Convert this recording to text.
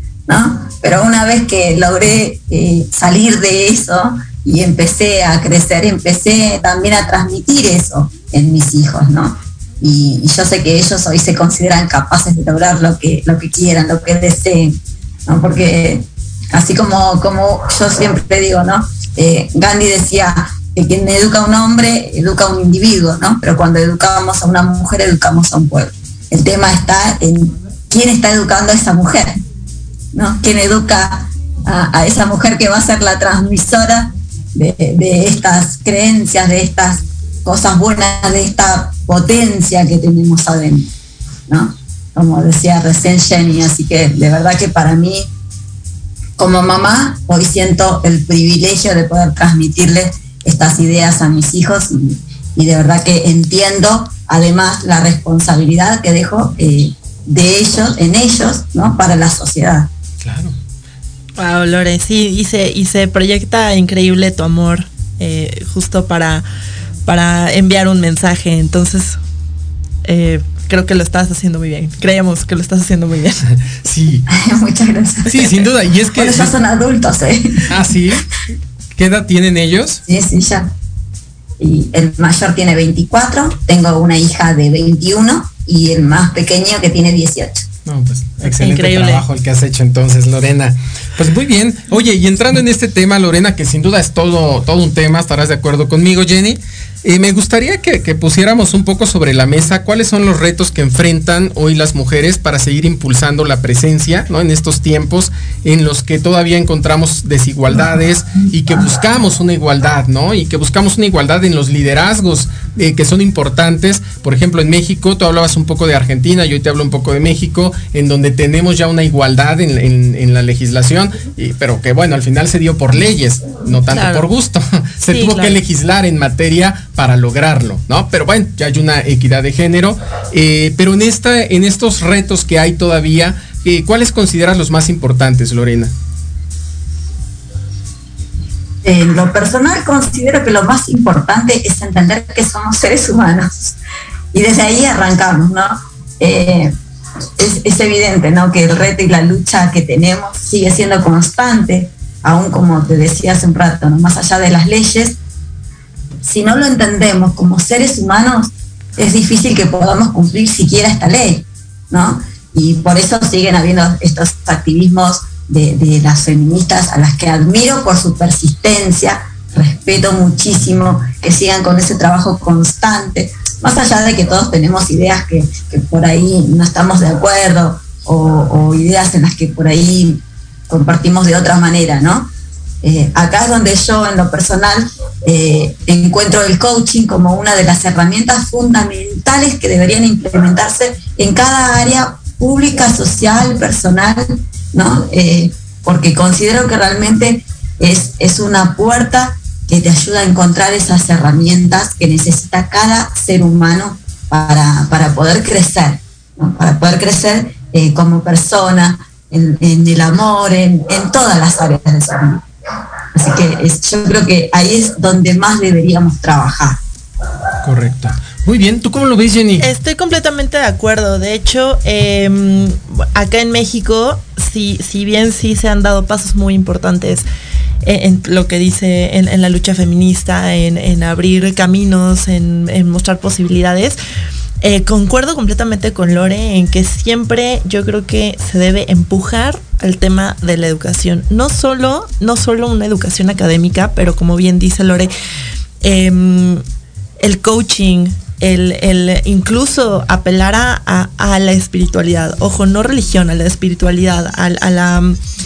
¿no? pero una vez que logré eh, salir de eso y empecé a crecer, empecé también a transmitir eso en mis hijos, ¿no? Y, yo sé que ellos hoy se consideran capaces de lograr lo que, lo que quieran, lo que deseen. Porque así como, como yo siempre digo, ¿no? Eh, Gandhi decía que quien educa a un hombre educa a un individuo, ¿no? Pero cuando educamos a una mujer, educamos a un pueblo. El tema está en quién está educando a esa mujer, ¿no? Quien educa a, esa mujer que va a ser la transmisora de, estas creencias, de estas cosas buenas, de esta potencia que tenemos adentro, ¿no? Como decía recién Jenny, así que de verdad que para mí, como mamá, hoy siento el privilegio de poder transmitirles estas ideas a mis hijos y, y de verdad que entiendo además la responsabilidad que dejo eh, de ellos, en ellos, ¿no? Para la sociedad. Claro. Wow, Lore, sí, y se, y se proyecta increíble tu amor eh, justo para, para enviar un mensaje. Entonces, eh, creo que lo estás haciendo muy bien. Creemos que lo estás haciendo muy bien. Sí. Muchas gracias. Sí, sin duda. Y es que. Bueno, ya son adultos, ¿eh? Ah, sí. ¿Qué edad tienen ellos? Sí, sí, ya. Y el mayor tiene 24, tengo una hija de 21 y el más pequeño que tiene 18. No, pues excelente Increíble. trabajo el que has hecho entonces, Lorena. Pues muy bien. Oye, y entrando en este tema, Lorena, que sin duda es todo, todo un tema, estarás de acuerdo conmigo, Jenny. Eh, me gustaría que, que, pusiéramos un poco sobre la mesa cuáles son los retos que enfrentan hoy las mujeres para seguir impulsando la presencia ¿no? en estos tiempos en los que todavía encontramos desigualdades y que buscamos una igualdad, ¿no? Y que buscamos una igualdad en los liderazgos eh, que son importantes. Por ejemplo, en México, tú hablabas un poco de Argentina, yo hoy te hablo un poco de México, en donde tenemos ya una igualdad en, en, en la legislación, y, pero que bueno, al final se dio por leyes, no tanto claro. por gusto. se sí, tuvo claro. que legislar en materia para lograrlo, ¿no? Pero bueno, ya hay una equidad de género. Eh, pero en, esta, en estos retos que hay todavía, eh, ¿cuáles consideras los más importantes, Lorena? En lo personal considero que lo más importante es entender que somos seres humanos y desde ahí arrancamos, ¿no? Eh, es, es, evidente, ¿no? Que el reto y la lucha que tenemos sigue siendo constante, aún como te decía hace un rato, ¿no? Más allá de las leyes, si no lo entendemos como seres humanos, es difícil que podamos cumplir siquiera esta ley, ¿no? Y por eso siguen habiendo estos activismos de, las feministas a las que admiro por su persistencia, respeto muchísimo, que sigan con ese trabajo constante, más allá de que todos tenemos ideas que, que por ahí no estamos de acuerdo o, o, ideas en las que por ahí compartimos de otra manera, ¿no? Eh, acá es donde yo en lo personal eh, encuentro el coaching como una de las herramientas fundamentales que deberían implementarse en cada área pública, social, personal, ¿no? Eh, porque considero que realmente es, es una puerta que te ayuda a encontrar esas herramientas que necesita cada ser humano para, para poder crecer, para poder crecer como persona, en, en el amor, en, en, todas las áreas de su vida. Así que es, yo creo que ahí es donde más deberíamos trabajar. Correcto. Muy bien, ¿tú cómo lo ves, Jenny? Estoy completamente de acuerdo. De hecho, eh, acá en México, si, si bien sí se han dado pasos muy importantes en, en lo que dice en, en, la lucha feminista, en, en abrir caminos, en, mostrar posibilidades, eh, concuerdo completamente con Lore en que siempre yo creo que se debe empujar al tema de la educación. No solo, no solo una educación académica, pero como bien dice Lore, eh, el coaching, el, el, incluso apelar a, a, la espiritualidad, ojo, no religión, a la espiritualidad, a, a la,